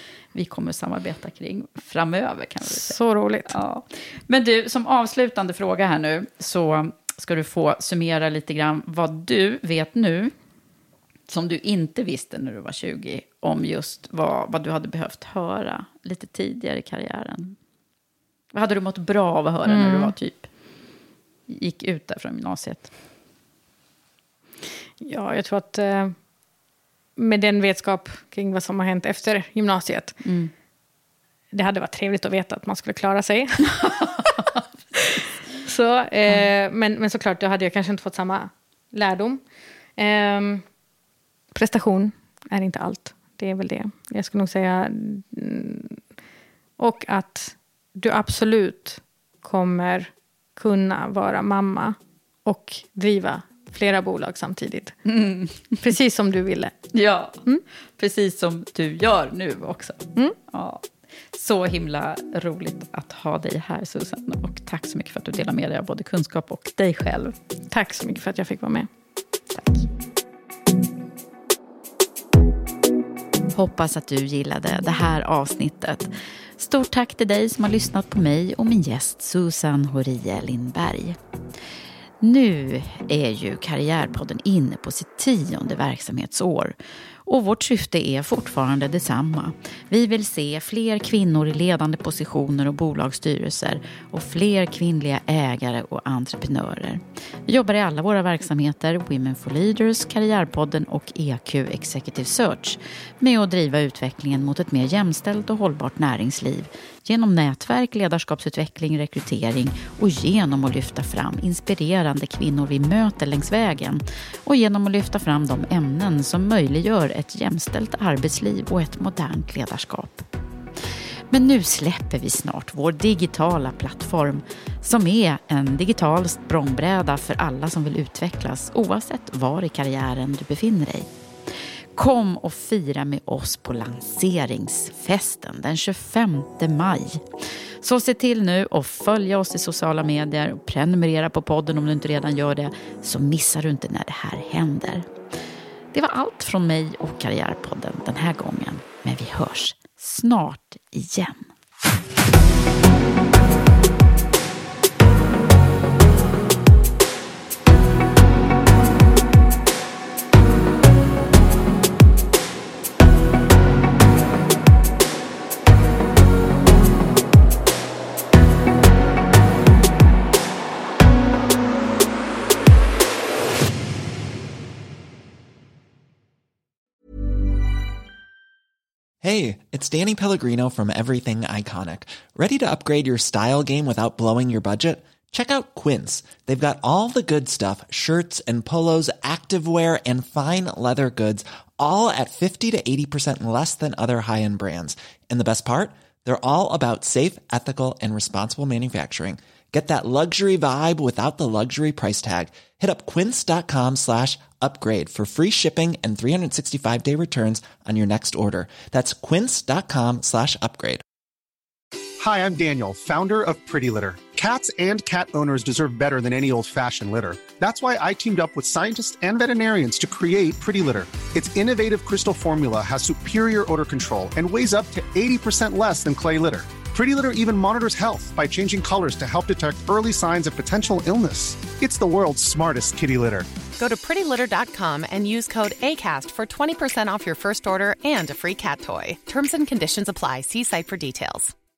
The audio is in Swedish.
vi kommer samarbeta kring framöver. Kan vi väl säga. Så roligt. Ja. Men du, som avslutande fråga här nu, så ska du få summera lite grann vad du vet nu, som du inte visste när du var 20, om just vad, vad du hade behövt höra lite tidigare i karriären. Vad hade du mått bra av att höra när du var typ, gick ut där från gymnasiet? Ja, jag tror att eh, med den vetskap kring vad som har hänt efter gymnasiet, det hade varit trevligt att veta att man skulle klara sig. så, eh, men, men såklart, då hade jag kanske inte fått samma lärdom. Ehm, prestation är inte allt. Det är väl det. Jag skulle nog säga... mm, Och att du absolut kommer kunna vara mamma och driva flera bolag samtidigt. Precis som du ville. Ja, precis som du gör nu också. Ja. Så himla roligt att ha dig här, Susanne. Och tack så mycket för att du delar med dig av både kunskap och dig själv. Tack så mycket för att jag fick vara med. Hoppas att du gillade det här avsnittet. Stort tack till dig som har lyssnat på mig och min gäst Susan Horie Lindberg. Nu är ju Karriärpodden inne på sitt tionde verksamhetsår och vårt syfte är fortfarande detsamma. Vi vill se fler kvinnor i ledande positioner och bolagsstyrelser och fler kvinnliga ägare och entreprenörer. Vi jobbar i alla våra verksamheter, Women for Leaders, Karriärpodden och EQ Executive Search med att driva utvecklingen mot ett mer jämställt och hållbart näringsliv genom nätverk, ledarskapsutveckling, rekrytering och genom att lyfta fram inspirerande kvinnor vi möter längs vägen och genom att lyfta fram de ämnen som möjliggör ett jämställt arbetsliv och ett modernt ledarskap. Men nu släpper vi snart vår digitala plattform som är en digital språngbräda för alla som vill utvecklas oavsett var i karriären du befinner dig. Kom och fira med oss på lanseringsfesten den 25 maj. Så se till nu och följa oss i sociala medier och prenumerera på podden om du inte redan gör det så missar du inte när det här händer. Det var allt från mig och Karriärpodden den här gången. Men vi hörs snart igen. Hey, it's Danny Pellegrino from Everything Iconic. Ready to upgrade your style game without blowing your budget? check out Quince. They've got all the good stuff shirts and polos, activewear, and fine leather goods, all at 50 to 80% less than other high end brands. And the best part? They're all about safe, ethical, and responsible manufacturing. Get that luxury vibe without the luxury price tag. Hit up quince.com slash upgrade for free shipping and 365 day returns on your next order. That's quince.com slash upgrade. Hi, I'm Daniel, founder of Pretty Litter. Cats and cat owners deserve better than any old fashioned litter. That's why I teamed up with scientists and veterinarians to create Pretty Litter. Its innovative crystal formula has superior odor control and weighs up to 80% less than clay litter. Pretty Litter even monitors health by changing colors to help detect early signs of potential illness. It's the world's smartest kitty litter. Go to prettylitter.com and use code ACAST for 20% off your first order and a free cat toy. Terms and conditions apply. See site for details.